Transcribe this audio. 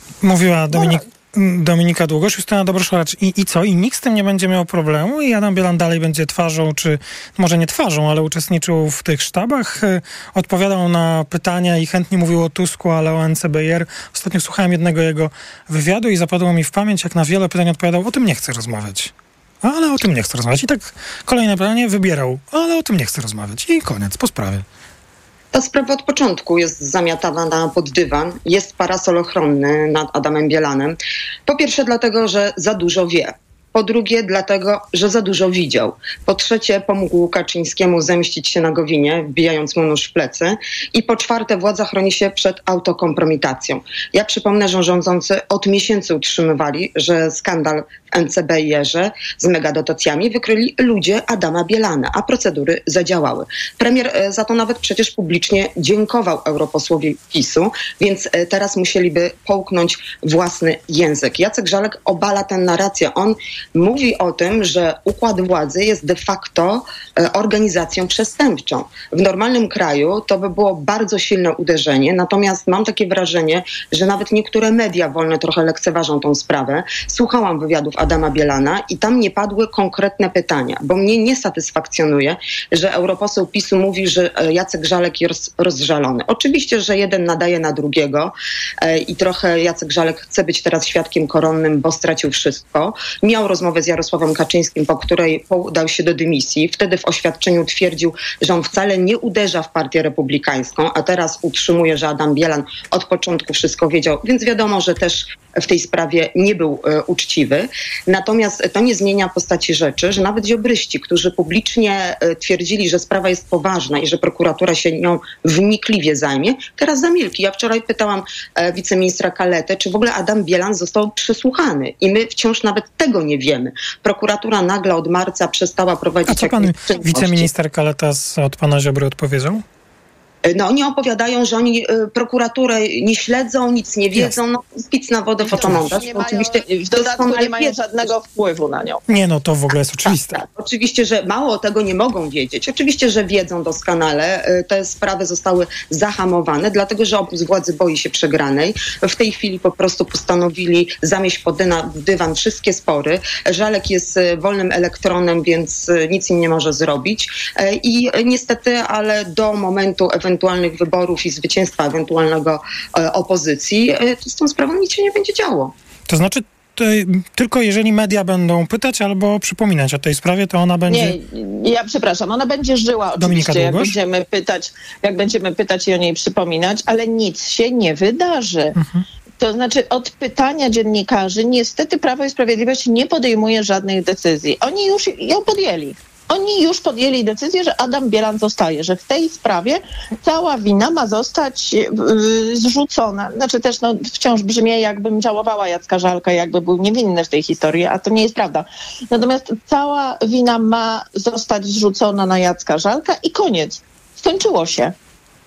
Mówiła Dominik, Dominika Długosz, Justyna Dobroszoracz. I, I co? I nikt z tym nie będzie miał problemu? I Adam Bielan dalej będzie twarzą, czy może nie twarzą, ale uczestniczył w tych sztabach, e, odpowiadał na pytania i chętnie mówił o Tusku, ale o NCBR. Ostatnio słuchałem jednego jego wywiadu i zapadło mi w pamięć, jak na wiele pytań odpowiadał, o tym nie chcę rozmawiać. Ale o tym nie chcę rozmawiać. I tak kolejne pytanie wybierał, ale o tym nie chcę rozmawiać. I koniec, po sprawie. Ta sprawa od początku jest zamiatana pod dywan. Jest parasol ochronny nad Adamem Bielanem. Po pierwsze dlatego, że za dużo wie. Po drugie, dlatego, że za dużo widział. Po trzecie, pomógł Kaczyńskiemu zemścić się na Gowinie, wbijając mu nóż w plecy. I po czwarte, władza chroni się przed autokompromitacją. Ja przypomnę, że rządzący od miesięcy utrzymywali, że skandal w NCBR-ze z megadotacjami wykryli ludzie Adama Bielana, a procedury zadziałały. Premier e, za to nawet przecież publicznie dziękował europosłowi PiSu, więc e, teraz musieliby połknąć własny język. Jacek Żalek obala tę narrację. On mówi o tym, że układ władzy jest de facto e, organizacją przestępczą. W normalnym kraju to by było bardzo silne uderzenie, natomiast mam takie wrażenie, że nawet niektóre media wolne trochę lekceważą tą sprawę. Słuchałam wywiadów Adama Bielana i tam nie padły konkretne pytania, bo mnie nie satysfakcjonuje, że europoseł PiSu mówi, że e, Jacek Żalek jest rozżalony. Oczywiście, że jeden nadaje na drugiego e, i trochę Jacek Żalek chce być teraz świadkiem koronnym, bo stracił wszystko. Miał rozmowę z Jarosławem Kaczyńskim, po której udał się do dymisji. Wtedy w oświadczeniu twierdził, że on wcale nie uderza w partię republikańską, a teraz utrzymuje, że Adam Bielan od początku wszystko wiedział, więc wiadomo, że też w tej sprawie nie był e, uczciwy. Natomiast to nie zmienia postaci rzeczy, że nawet ziobryści, którzy publicznie e, twierdzili, że sprawa jest poważna i że prokuratura się nią wnikliwie zajmie, teraz zamilkli. Ja wczoraj pytałam e, wiceministra Kaletę, czy w ogóle Adam Bielan został przesłuchany i my wciąż nawet tego nie wiemy. Prokuratura nagle od marca przestała prowadzić... A co pan wiceminister Kaleta od pana Ziobry odpowiedział? No oni opowiadają, że oni y, prokuraturę nie śledzą, nic nie wiedzą. No, spic na wodę fotomontaż. Nie oczywiście w dodatku nie mają żadnego wpływu na nią. Nie, no to w ogóle jest oczywiste. Tak, tak. Oczywiście, że mało tego nie mogą wiedzieć. Oczywiście, że wiedzą doskonale. Y, te sprawy zostały zahamowane, dlatego że obóz władzy boi się przegranej. W tej chwili po prostu postanowili zamieść pod dywan wszystkie spory. Żalek jest wolnym elektronem, więc nic im nie może zrobić. I niestety, ale do momentu ewentualnego ewentualnych wyborów i zwycięstwa ewentualnego e, opozycji, e, z tą sprawą nic się nie będzie działo. To znaczy, to tylko jeżeli media będą pytać albo przypominać o tej sprawie, to ona będzie. Nie, ja przepraszam, ona będzie żyła oczywiście, jak będziemy pytać, jak będziemy pytać i o niej przypominać, ale nic się nie wydarzy. Mhm. To znaczy od pytania dziennikarzy niestety Prawo i Sprawiedliwość nie podejmuje żadnych decyzji. Oni już ją podjęli. Oni już podjęli decyzję, że Adam Bielan zostaje, że w tej sprawie cała wina ma zostać yy, zrzucona. Znaczy też no, wciąż brzmi, jakbym żałowała Jacka Żalka, jakby był niewinny w tej historii, a to nie jest prawda. Natomiast cała wina ma zostać zrzucona na Jacka Żalka i koniec. Skończyło się.